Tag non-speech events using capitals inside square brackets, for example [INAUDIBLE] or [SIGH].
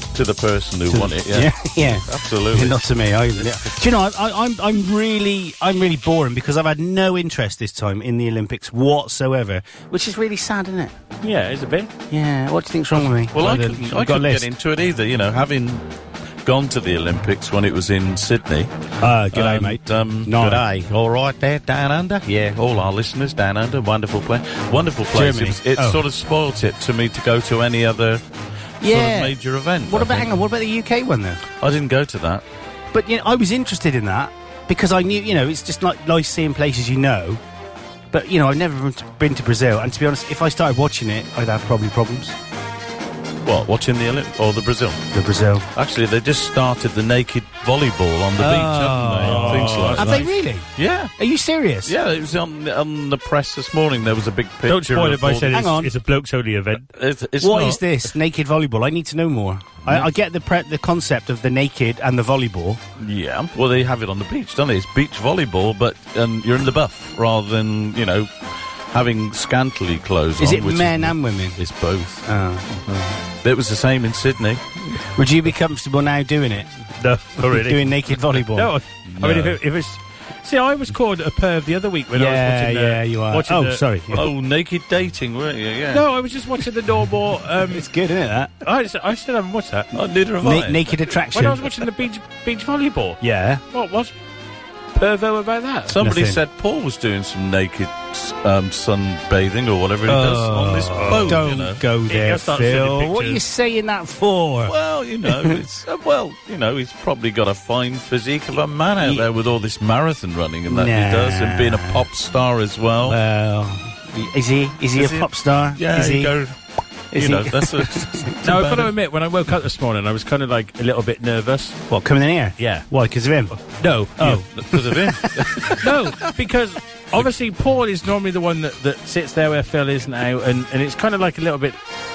to the person who won it, yeah. [LAUGHS] yeah. Absolutely. Not to me. I, yeah. Do you know? I, I, I'm I'm really I'm really boring because I've had no interest this time in the Olympics whatsoever, which is really sad, isn't it? Yeah, it's a bit. Yeah. What do you think's wrong with me? Well, I, Well, could, then, I you've got a couldn't get list. into it either, you know, having gone to the Olympics when it was in Sydney. Ah, g'day, And, mate. Um, No. G'day. All right there, down under. Yeah, all our listeners down under. Wonderful place. Wonderful place. Germany. It, was- it Oh. sort of spoilt it to me to go to any other Yeah. sort of major event. What I about think. hang on? What about the UK one though? I didn't go to that. But you know, I was interested in that because I knew you know it's just like nice seeing places you know. But you know, I've never been to, been to Brazil, and to be honest, if I started watching it, I'd have probably problems. What, watching the Olymp or the Brazil? The Brazil. Actually, they just started the naked volleyball on the beach, haven't they? Oh. Ah. and Things like Have that. they really? Yeah. Are you serious? Yeah, it was on on the press this morning. There was a big picture. Don't spoil of it by all saying Hang it's, on. it's a blokes only event. the- It's, it's What is not. this naked volleyball? I need to know more. I, I get the pre- the concept of the naked and the volleyball. Yeah. Well, they have it on the beach, don't they? It's beach volleyball, but um, you're in the buff rather than you know having scantily clothes Is on. it which men and women? Ah, It's both. It was the same in Sydney. Would you be comfortable now doing it? No, not really. Doing naked volleyball? No, I- I mean, if, No. it, if it's. See, I was called a perv the other week when Yeah, I was watching. the- yeah, you are. watching Oh, the- sorry. [LAUGHS] Oh, naked dating, weren't you? Yeah. No, I was just watching the normal. Um, It's good, isn't it? That I, s- I still haven't watched that. Oh, neither have Na- I. naked When attraction. I was watching the beach beach volleyball, yeah. what was pervo about that? Somebody Nothing. said Paul was doing some naked s- um, sunbathing or whatever he does on this boat. Oh, Don't you know. go there, just starts sending Phil. What are you pictures. saying that for? Well, you know, it's uh, well, you know, he's probably got a fine physique of a man out Ye- there with all this marathon running and that Nah. he does, and being a pop star as well. Well, is he? Is he Is a he- pop star? yeah, Is you he? go. Is you he- know, [LAUGHS] that's a, Now, I've got to admit, when I woke up this morning, I was kind of like a little bit nervous. What coming in here? Yeah. Why? Because of him? No, Oh. [LAUGHS] because of him. no, because obviously Paul is normally the one that, that sits there where Phil is now, and, and it's kind of like a little bit